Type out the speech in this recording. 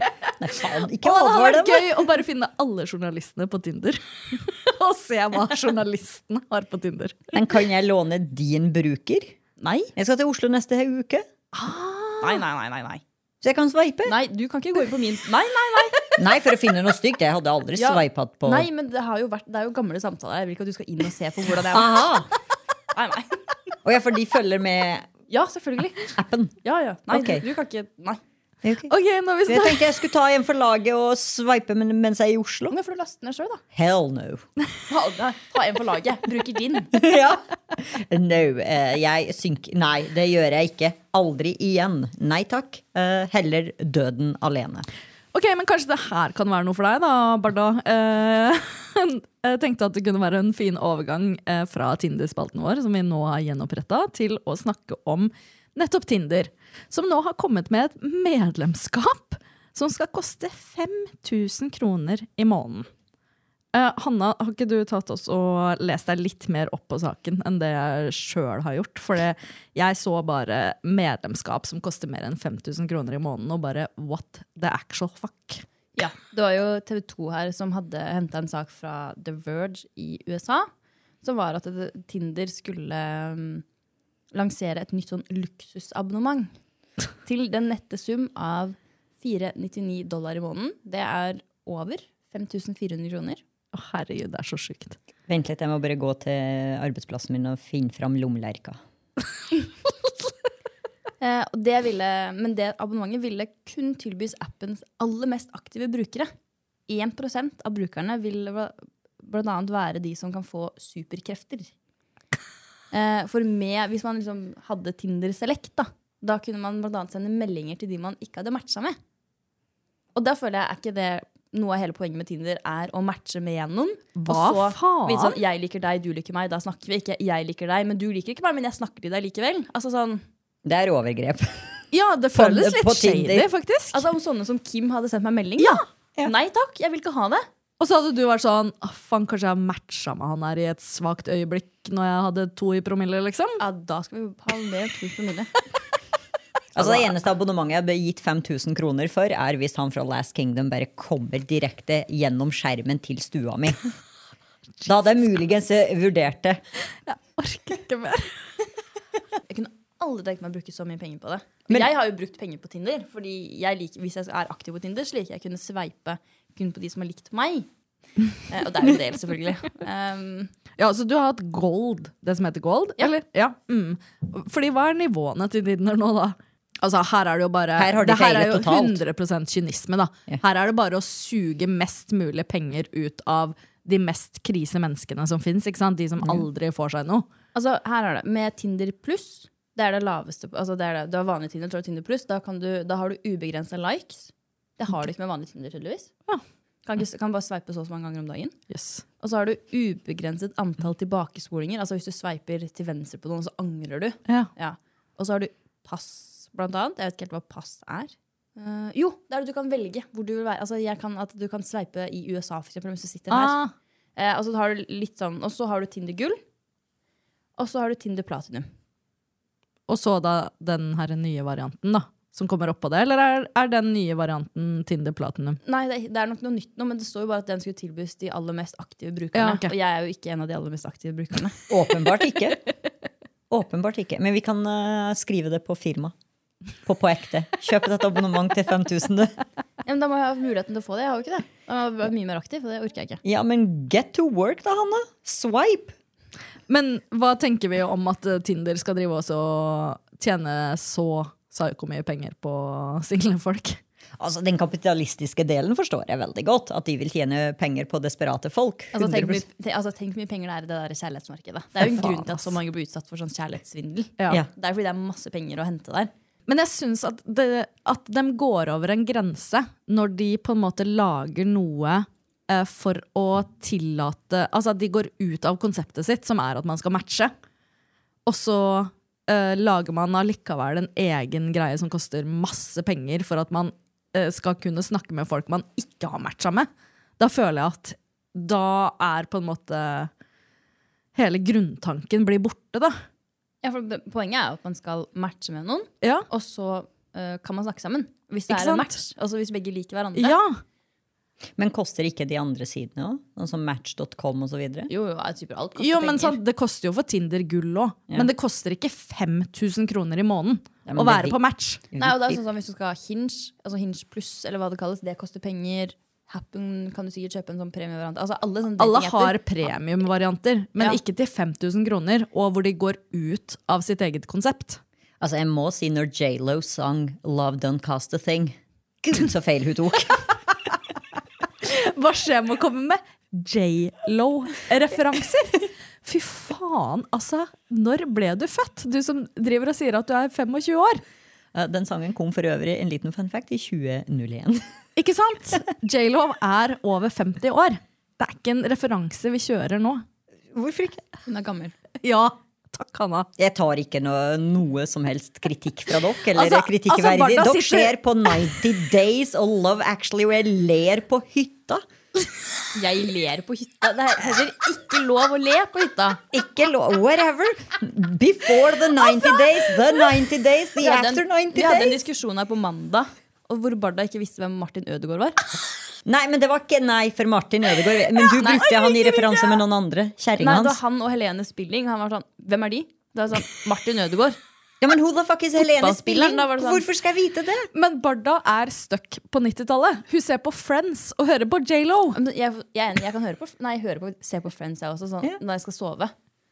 Nei, faen, Å, ikke det hadde advar vært dem! gøy å bare finne alle journalistene på Tinder. og se hva journalisten har på Tinder. Men kan jeg låne din bruker? Nei. Jeg skal til Oslo neste uke, Nei, nei, nei, nei, nei. så jeg kan sveipe. Nei, du kan ikke gå inn på min Nei, nei, nei. Nei, for å finne noe stygt. Jeg hadde aldri Ja. sveipet på nei men det, har jo vært, det er jo gamle samtaler. Jeg vil ikke at du skal inn og se på hvordan det er. Aha! Nei, nei. Og ja, for de følger med Ja, selvfølgelig. appen. Ja, ja. Nei, Ah. Ok. du, du kan ikke Nei. Ok. Ok, nå har vi Jeg snakket tenkte jeg skulle ta en for laget og sveipe men- mens jeg er i Oslo. Nå får du laste ned sjøl, da. Hell no. Ha, nei, ta en på laget. Bruker din. ja. No, eh, jeg synker Nei, det gjør jeg ikke. Aldri igjen. Nei takk. Eh, heller døden alene. Ok, men kanskje det her kan være noe for deg da, Barda. Eh, jeg tenkte at det kunne være en fin overgang eh, fra Tinder-spalten vår, som vi nå har gjenoppretta, til å snakke om nettopp Tinder. Som nå har kommet med et medlemskap som skal koste 5000 kroner i måneden. Eh, Hanna, har ikke du tatt oss og lest deg litt mer opp på saken enn det jeg sjøl har gjort? For det- jeg så bare medlemskap som koster mer enn 5000 kroner i måneden, og bare what the actual fuck? Ja, det var jo TV 2 her som hadde henta en sak fra The Verge i USA. Som var at det- Tinder skulle mm, lansere et nytt sånn luksusabonnement. Til den nette sum av 499 dollar i måneden. Det er over 5400 kroner. Å, herregud, det er så sjukt. Vent litt, jeg må bare gå til arbeidsplassen min og finne fram lommelerka. Eh, og det ville, men det abonnementet ville kun tilbys appens aller mest aktive brukere. 1 av brukerne vil bl- blant annet være de som kan få superkrefter. Eh, for med, hvis man liksom hadde Tinder Select, da, da kunne man blant annet sende meldinger til de man ikke hadde matcha med. Og da føler jeg er ikke det noe av hele poenget med Tinder er å matche med noen. og Hva så, faen? vite Sånn, jeg liker deg, du liker meg. Da snakker vi ikke. Jeg liker deg, men du liker ikke meg, men jeg snakker til deg likevel. Altså sånn Det er overgrep. Ja, det På- føles litt på Tinder. shady, faktisk. Altså Om sånne som Kim hadde sendt meg melding? Ja. Nei takk, jeg vil ikke ha det. Og så hadde du vært sånn «Å, Faen, kanskje jeg matcha med han her i et svakt øyeblikk når jeg hadde to i promille, liksom. Ja, Da skal vi ha mer pris på minnet. Altså Det eneste abonnementet jeg ble gitt 5000 kroner for, er hvis han fra Last Kingdom bare kommer direkte gjennom skjermen til stua mi. Da hadde jeg muligens eh, vurdert det. Orker ikke mer. Jeg kunne aldri tenkt meg å bruke så mye penger på det. jeg har jo brukt penger på Tinder. Fordi jeg liker, Hvis jeg er aktiv på Tinder, så liker jeg å kunne sveipe kun på de som har likt meg. Eh, og det er jo en del, selvfølgelig. Um, Ja, Så du har hatt gold, det som heter gold? Ja. Eller? ja. Mm. Fordi hva er nivåene til Tinder nå, da? Altså, her er det jo bare Her har de Det her er feilet jo totalt. 100 kynisme, da. Ja. Her er det bare å suge mest mulig penger ut av de mest krise menneskene som fins. De som aldri får seg noe. altså, her er det. Med Tinder pluss, det er det laveste altså, det er det, Du har vanlig Tinder, så har du Tinder pluss. Da, kan du- da har du ubegrensa likes. Det har du ikke med vanlig Tinder, tydeligvis. Ja. Kan, ikke, kan bare sveipe så og så mange ganger om dagen. Yes. Og så har du ubegrenset antall tilbakespolinger. Altså Hvis du sveiper til venstre på noen, så angrer du. Ja. Ja. Og så har du pass, blant annet. Jeg vet ikke helt hva pass er. Eh, jo, det er det du kan velge hvor du vil være. Altså jeg kan, At du kan sveipe i USA, for eksempel, hvis du sitter her. Ah, Eh, og, så har du litt sånn, og så har du Tinder gull. Og så har du Tinder platinum. og så da den her nye varianten, da. Som kommer oppå det, eller er, er den nye varianten Tinder Platinum? Nei, det, er- det er nok noe nytt nå, men det står jo bare at den skulle tilbys de aller mest aktive brukerne. Ja, ok. Og jeg er jo ikke en av de aller mest aktive brukerne. Åpenbart ikke. Åpenbart ikke. Men vi kan eh, skrive det på firma. På, på ekte. Kjøp et abonnement til 5000, du. Ja, men da må jeg ha muligheten til å få det. Jeg har jo ikke det. Da må jeg være mye mer aktiv, og det orker jeg ikke. Ja, men get to work, da, Hanne. Swipe. Men hva tenker vi om at eh, Tinder skal drive oss og tjene så psyko mye penger på single folk? Altså, Den kapitalistiske delen forstår jeg veldig godt. At de vil tjene penger på desperate folk. Altså, tenk, 100%. mye, te- altså, tenk hvor mye penger det er i det der kjærlighetsmarkedet. Det er jo en Faen, grunn til at så mange blir utsatt for sånn kjærlighetssvindel. Ja. Ja. Det er fordi det er masse penger å hente der. Men jeg syns at, det, at de går over en grense når de på en måte lager noe eh, for å tillate Altså at de går ut av konseptet sitt, som er at man skal matche. Og så eh, lager man allikevel en egen greie som koster masse penger for at man eh, skal kunne snakke med folk man ikke har matcha med. Da føler jeg at da er på en måte Hele grunntanken blir borte, da. Ja, for det, poenget er jo at man skal matche med noen, Ja. og så eh, kan man snakke sammen. Hvis det Ikke er en sant? match. Altså hvis begge liker hverandre. ja. Men koster ikke de andre sidene òg? Sånn som match.com osv.? Jo, jo, sånn- jeg typer alt koster Jo, men penger. sant, Det koster jo for Tinder gull òg, men det koster ikke 5000 kroner i måneden Ja, men å det være vi- på match. Nei, og det er sånn som Hvis du skal ha Hinge, altså Hinge pluss, eller hva det kalles, det koster penger. Happen kan du sikkert kjøpe en sånn premievariant. Altså, alle sånne Alle datingapper- har premiumvarianter, men Ja. ikke til 5000 kroner, og hvor de går ut av sitt eget konsept. Altså, jeg må si når J.Lo sang 'Love Don't Cast A Thing'. Gud, så feil hun tok! Hva skjer med å komme med J.Lo-referanser? Fy faen, altså. Når ble du født? Du som driver og sier at du er 25 år. Eh, Den sangen kom for øvrig, en liten fun fact, i 2001. Ikke sant? J.Lo er over 50 år. Det er ikke en referanse vi kjører nå. Hvorfor ikke? Hun er gammel. Ja, takk, Hanna. Jeg tar ikke noe, noe som helst kritikk fra dere. Eller Altså, kritikkverdig. altså, Barda dere sitter- ser på 90 Days og Love Actually, og jeg ler på hytta. Jeg ler på hytta. Det er heller ikke lov å le på hytta. Ikke lov Whatever. Before the Altså- 90 days, the 90 days, the Vi hadde en- after 90 Vi hadde en days. diskusjon her på mandag og hvor Barda ikke visste hvem Martin Ødegaard var. Nei, men det var ikke nei for Martin Ødegaard. Men du brukte han i referanse med noen andre. Nei, Kjerringa da hans. han og Helene Spilling, han var sånn Hvem er de? Da er jeg sånn, Martin Ødegaard. Ja, men who the fuck is Helene Fotballspilleren, Spilling? da var det sånn. Hvorfor skal jeg vite det? Men Barda er stuck på 90-tallet. Hun ser på Friends og hører på J.Lo. Men Jeg, jeg, er enig, jeg kan høre på, nei, jeg hører på, se på Friends jeg også, sånn, Ja. når jeg skal sove.